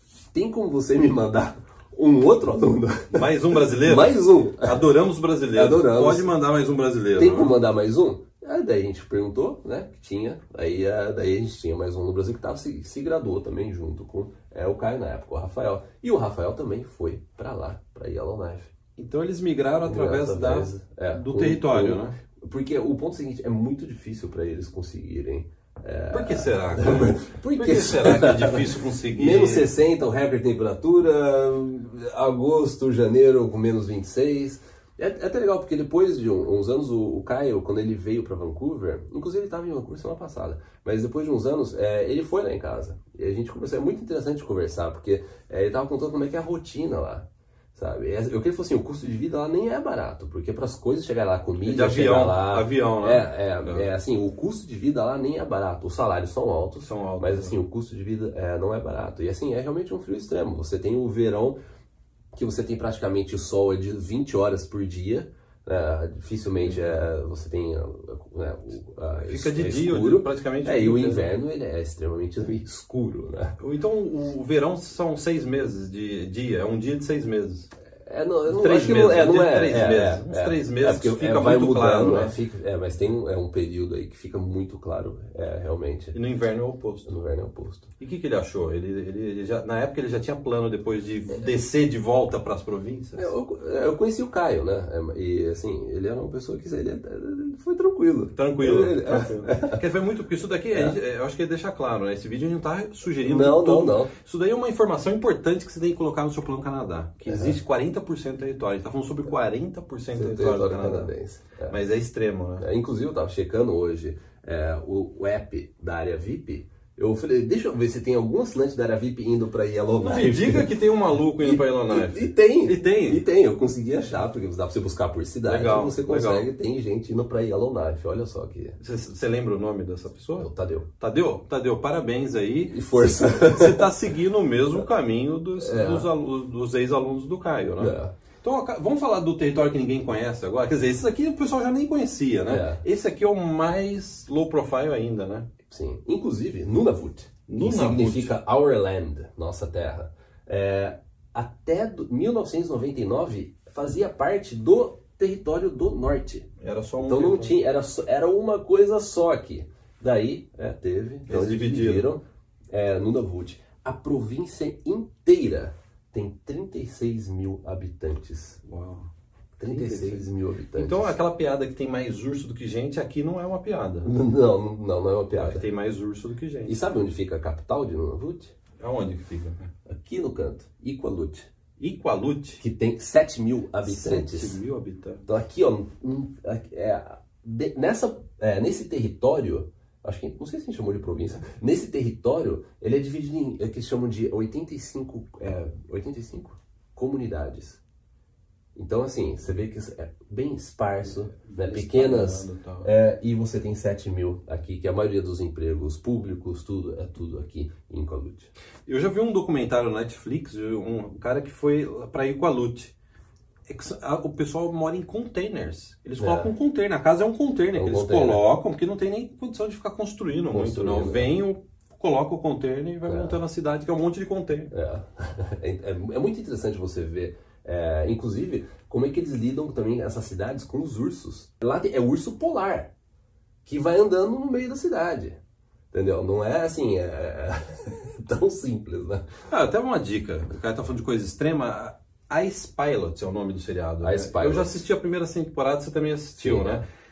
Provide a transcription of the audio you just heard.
tem como você me mandar um outro aluno? Mais um brasileiro? Mais um. Adoramos brasileiros. Adoramos. Pode mandar mais um brasileiro. Tem né? como mandar mais um? Aí daí a gente perguntou, né? Que tinha. Aí, ah, daí a gente tinha mais um no Brasil que tava, se, se graduou também junto com é, o Caio na época, o Rafael. E o Rafael também foi pra lá, pra Yellowknife. Então eles migraram através, Através, da, é, do com- território, com- né? Porque o ponto seguinte, é muito difícil pra eles conseguirem. É, Por que será? cara? Por Por que que será que é difícil conseguir? menos 60, o recorde de temperatura, agosto, janeiro com menos 26. É, é até legal, porque depois de um- uns anos, o, o Caio, quando ele veio para Vancouver, inclusive ele estava em Vancouver semana passada, mas depois de uns anos, é, ele foi lá em casa. E a gente conversou, é muito interessante conversar, porque é, ele estava contando como é que é a rotina lá. Sabe? E as- Eu queria que fosse assim, o custo de vida lá nem é barato, porque para as coisas chegar lá, comida, É De avião, chegar lá. avião, né? É, é, é, assim, o custo de vida lá nem é barato. Os salários são altos, São altos, mas né? assim, o custo de vida é, não é barato. E assim, é realmente um frio extremo. Você tem o verão, que você tem praticamente o sol é de 20 horas por dia. né? dificilmente é, você tem. né, o- a- Fica é de dia, escuro. praticamente. né? É, e o inverno ele é extremamente escuro, né? Então o verão são seis meses de dia, é um dia de seis meses. É, não, eu não Três acho que não meses, é, não de é, três é, meses. é, Uns é. três meses porque fica é, vai muito mudando, claro, né? é, fica- é, mas tem um, é um período aí que fica muito claro, é, realmente. E no inverno é o oposto. No inverno é o oposto. E o que, que ele achou? Ele, ele, ele já, na época ele já tinha plano depois de descer de volta para as províncias? É, Eu, eu conheci o Caio, né? E assim, ele era uma pessoa que ele, ele foi tranquilo. Tranquilo. né? Ele- tranquilo. Porque foi muito. Porque isso daqui, a gente- eu acho que é deixar claro, né? Esse vídeo a gente não tá sugerindo. é, Não, não, tudo. não. Isso daí é uma informação importante que você tem que colocar no seu plano Canadá. Que existe 40% do território. A gente tá falando sobre 40% do território, do território Canadá. canadense. É. Mas é extremo, né? É, Inclusive, eu tava checando hoje é, o, o app da área VIP. Eu falei, deixa eu ver se tem algum assinante da área VIP indo pra Não Yellowknife. me diga que tem um maluco indo pra E, Yellowknife. É. e tem. E tem? E tem, eu consegui achar, porque dá pra você buscar por cidade, Legal, você consegue, legal. tem gente indo pra Yellowknife, olha só que... Você- Você lembra o nome dessa É o pessoa? Tadeu. Tadeu? Tadeu, parabéns aí. E força. Você tá seguindo o mesmo caminho dos, dos alu- dos ex-alunos do Caio, né? É. Então, ó, ca- vamos falar do território que ninguém conhece agora? Quer dizer, esse aqui o pessoal já nem conhecia, né? Esse aqui é o mais low profile ainda, né? Sim. Inclusive, Nunavut, Nunavut. que significa Our Land, nossa terra, é, até do- 1999 fazia parte do território do norte. Era só um. Então não território. tinha, era, só- era uma coisa só aqui. Daí, é, teve, então dividiram. dividiram é, Nunavut. A província inteira tem 36 mil habitantes. Uau. 36, mil habitantes. Então aquela piada que tem mais urso do que gente, aqui não é uma piada. Não, não, não é uma Aqui piada. Ah, tem mais urso do que gente. E sabe onde fica a capital de Nunavut? Aonde que fica? Aqui no canto, Iqaluit, Iqualute. que tem 7 mil habitantes. 7 mil habitantes. Então aqui, ó, um- aqui, é, de- nessa, é, nesse território, acho que não sei se a gente chamou de província, nesse território ele é dividido em, é que eles chamam de 85, é, 85 comunidades. Então assim, você vê que isso é bem esparso, né, pequenas, É, Espalhado e tal. é, e você tem 7 mil aqui, que é a maioria dos empregos públicos, tudo, é tudo aqui em Calute. Eu já vi um documentário na Netflix, de um cara que foi pra Iqualute. É que a- O pessoal mora em containers. Eles É. colocam um container. A casa é um container É um que eles container. colocam, porque não tem nem condição de ficar construindo, muito, Construindo, não. é. Vem, o- coloca o container e vai É. montando a cidade, que é um monte de container. É, é, é muito interessante você ver, é, inclusive, como é que eles lidam também essas cidades com os ursos. Lá tem- é urso polar, que vai andando no meio da cidade. Entendeu? Não é assim, é, é tão simples, né? Ah, até uma dica. O cara tá falando de coisa extrema. A Ice Pilot é o nome do seriado. né? Ice Pilot. Eu já assisti a primeira temporada, você também assistiu, Sim, né?